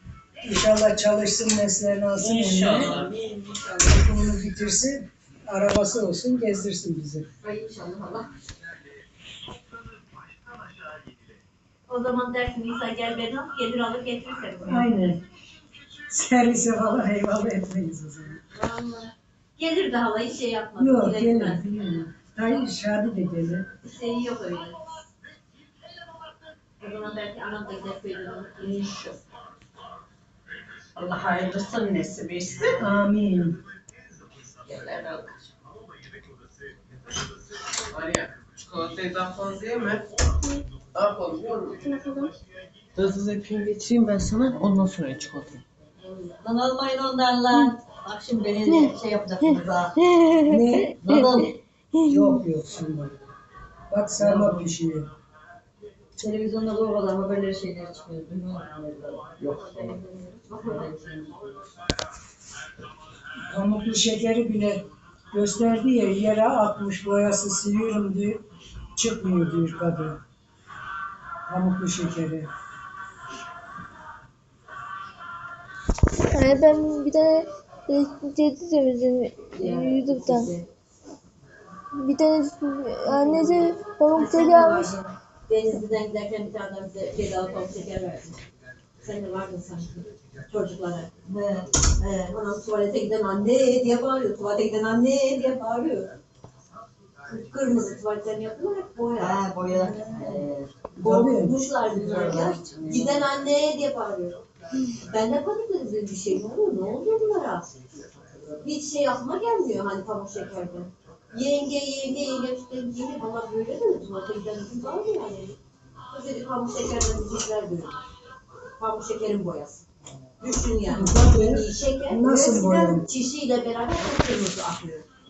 inşallah çalışsın mesleğini alsın. İnşallah. Okulunu bitirsin. Arabası olsun gezdirsin bizi. Ay inşallah Allah. O zaman dersin İsa gel beni al, gelir alır getirirsen buraya. Aynen. Servise falan eyvallah etmeyiz o zaman. Vallahi. Gelir de hala hiç şey yapmaz. Yok gelir. gitmez. gelir. Hayır Şadi de gelir. Şey yok öyle. O zaman belki anam da gider söyler. Allah hayırlısını nasip etsin. Amin. Yerler alır. Arya, çikolatayı daha fazla yeme. Daha fazla yiyor Hızlı öpeyim getireyim ben sana ondan sonra çikolata. Lan almayın ondan lan. Bak şimdi beni şey yapacaksınız ha. Ne? Nadal. Yok yok şimdi. Bak sarma pişiyor. Televizyonda da o kadar haberleri şeyler çıkıyor. Musun? Yok. Pamuklu şekeri bile gösterdi ya yere atmış boyası siliyorum diyor. Çıkmıyor diyor kadın. Pamuklu şekeri. Yani ben bir tane dedi demiştim YouTube'dan. Bir tane annesi pamuk teli almış. Denizli'den giderken bir tane adam bize bedava tavuk şeker verdi. Sen de vardın sanki çocuklara. He, he. Anam tuvalete giden anne diye bağırıyor. Tuvalete giden anne diye bağırıyor. Kırmızı tuvaletlerini yapıyorlar hep boya. Ha boya. Ee, Korkmuşlar bunlar. Giden anne diye bağırıyor. Ben de panikledim bir şey mi oluyor? Ne oluyor bunlara? Hiç şey aklıma gelmiyor hani pamuk şekerde. Yenge yenge yenge işte yenge bana böyle de tuvalete giden bizim mı yani? Kız dedi pamuk şekerden bizimkiler böyle. Pamuk şekerin boyası. Düşün yani. Tabii. Şeker Nasıl boya? çişiyle beraber kırmızı akıyor.